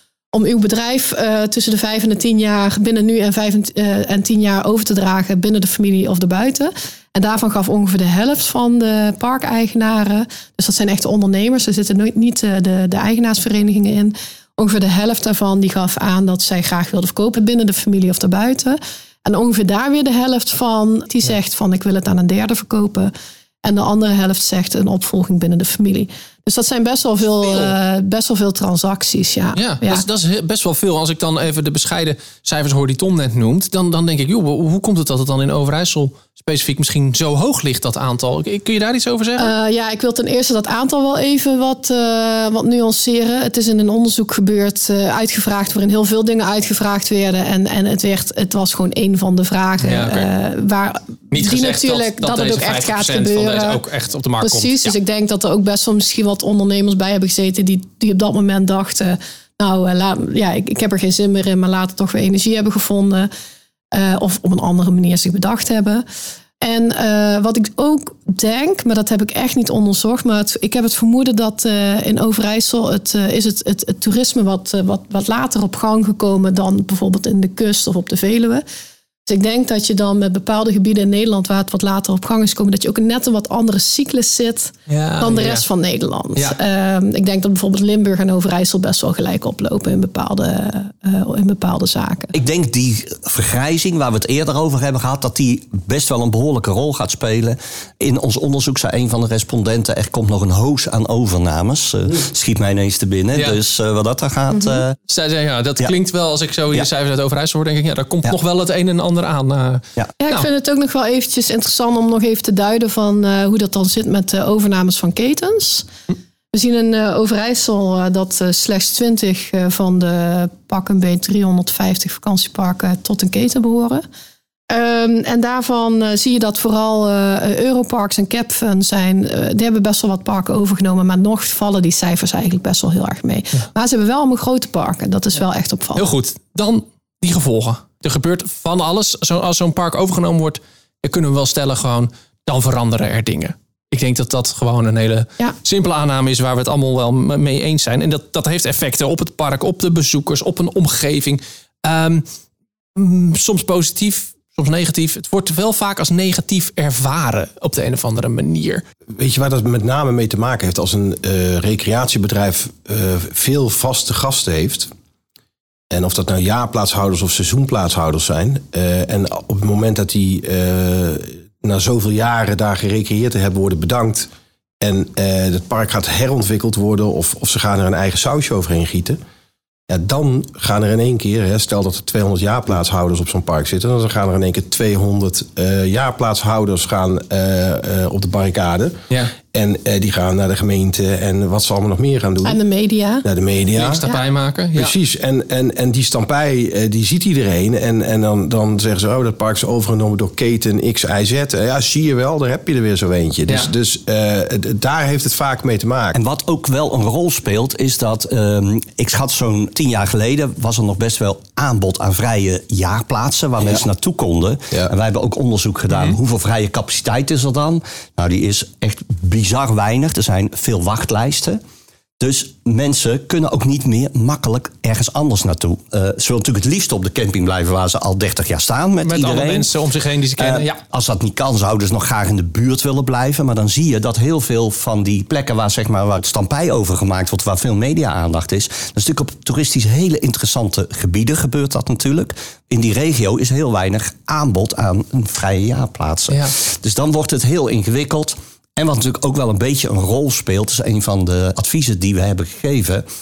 om uw bedrijf eh, tussen de vijf en de tien jaar binnen nu en vijf en, eh, en tien jaar over te dragen binnen de familie of erbuiten. En daarvan gaf ongeveer de helft van de parkeigenaren, dus dat zijn echte ondernemers, er zitten nooit niet eh, de, de eigenaarsverenigingen in. Ongeveer de helft daarvan die gaf aan dat zij graag wilden verkopen binnen de familie of daarbuiten. En ongeveer daar weer de helft van die zegt van ik wil het aan een derde verkopen. En de andere helft zegt een opvolging binnen de familie. Dus dat zijn best wel veel, eh, best wel veel transacties. Ja, Ja, Dat, is, dat is he- best wel veel. Als ik dan even de bescheiden cijfers hoor die Tom net noemt, dan, dan denk ik, joh, hoe hoe komt het dat het dan in Overijssel specifiek misschien zo hoog ligt, dat aantal? Kun je daar iets over zeggen? Eh, ja, ik wil ten eerste dat aantal wel even wat, eh, wat nuanceren. Het is in een onderzoek gebeurd, eh, uitgevraagd, waarin heel veel dingen uitgevraagd werden. En, en het, werd, het was gewoon één van de vragen. Ja, waar Niet die natuurlijk dat, het deze ook echt 50% gaat van gebeuren. deze ook echt op de markt Precies, komt. dus Ja. ik denk dat er ook best wel misschien wat ondernemers bij hebben gezeten die, die op dat moment dachten, nou laat, ja, ik, ik heb er geen zin meer in, maar laten toch weer energie hebben gevonden. Eh, of op een andere manier zich bedacht hebben. En eh, wat ik ook denk, maar dat heb ik echt niet onderzocht, maar ik heb het vermoeden dat eh, in Overijssel het, is het, het, toerisme wat, wat, wat later op gang gekomen dan bijvoorbeeld in de kust of op de Veluwe. Dus ik denk dat je dan met bepaalde gebieden in Nederland, waar het wat later op gang is gekomen, dat je ook net een wat andere cyclus zit Ja, dan de ja. rest van Nederland. Ja. Ehm, ik denk dat bijvoorbeeld Limburg en Overijssel best wel gelijk oplopen in bepaalde, eh, in bepaalde zaken. Ik denk die vergrijzing waar we het eerder over hebben gehad, dat die best wel een behoorlijke rol gaat spelen. In ons onderzoek zei een van de respondenten: er komt nog een hoos aan overnames. Eh, schiet mij ineens te binnen. Ja. Dus eh, wat dat dan gaat. eh, Zij zei, ja, dat Ja. klinkt wel, als ik zo je Ja. cijfers uit Overijssel hoor, denk ik, ja, daar komt Ja. nog wel het een en ander aan. eh. ja. Ja, ik Nou. vind het ook nog wel eventjes interessant om nog even te duiden van eh, hoe dat dan zit met de overnames van ketens. We zien in eh, Overijssel eh, dat eh, slechts 20 eh, van de pakken bij 350 vakantieparken tot een keten behoren. Ehm, en daarvan eh, zie je dat vooral eh, Europarks en Capfun zijn. eh, die hebben best wel wat parken overgenomen, maar nog vallen die cijfers eigenlijk best wel heel erg mee. Maar ze hebben wel allemaal grote parken. Dat is wel echt opvallend. Heel goed. Dan die gevolgen. Er gebeurt van alles. Zo, als zo'n park overgenomen wordt, dan kunnen we wel stellen gewoon, dan veranderen er dingen. Ik denk dat dat gewoon een hele Ja. simpele aanname is waar we het allemaal wel mee eens zijn. En dat, dat heeft effecten op het park, op de bezoekers, op een omgeving. Ehm, mm, soms positief, soms negatief. Het wordt wel vaak als negatief ervaren op de een of andere manier. Weet je waar dat met name mee te maken heeft? Als een eh, recreatiebedrijf eh, veel vaste gasten heeft. En of dat nou jaarplaatshouders of seizoenplaatshouders zijn. eh, en op het moment dat die eh, na zoveel jaren daar gerecreëerd te hebben worden bedankt. En eh, het park gaat herontwikkeld worden of, of ze gaan er een eigen sausje overheen gieten. Ja, dan gaan er in één keer, hè, stel dat er 200 jaarplaatshouders op zo'n park zitten, dan gaan er in één keer 200 eh, jaarplaatshouders gaan, op de barricade. Ja. En eh, die gaan naar de gemeente en wat ze allemaal nog meer gaan doen. En de media. naar de media. Links daarbij maken. Ja. Precies, en, en, en die stampij, eh, die ziet iedereen. En, en dan, dan zeggen ze, oh, dat park is overgenomen door keten X, Y, Z. Eh, Ja, zie je wel, daar heb je er weer zo eentje. Dus, Ja. dus eh, daar heeft het vaak mee te maken. En wat ook wel een rol speelt, is dat ehm, ik schat zo'n tien jaar geleden was er nog best wel aanbod aan vrije jaarplaatsen waar mensen naartoe konden. Ja. En wij hebben ook onderzoek gedaan. Hoeveel vrije capaciteit is er dan? Nou, die is echt bizar weinig. Er zijn veel wachtlijsten. Dus mensen kunnen ook niet meer makkelijk ergens anders naartoe. Eh, ze willen natuurlijk het liefst op de camping blijven waar ze al 30 jaar staan met, Met iedereen. alle mensen om zich heen die ze kennen. Eh, ja. Als dat niet kan, zouden ze nog graag in de buurt willen blijven. Maar dan zie je dat heel veel van die plekken waar, zeg maar, waar het stampij over gemaakt wordt, waar veel media-aandacht is. Dat is natuurlijk op toeristisch hele interessante gebieden gebeurt dat natuurlijk. In die regio is heel weinig aanbod aan een vrije jaarplaatsen. Ja. Dus dan wordt het heel ingewikkeld. En wat natuurlijk ook wel een beetje een rol speelt, is een van de adviezen die we hebben gegeven.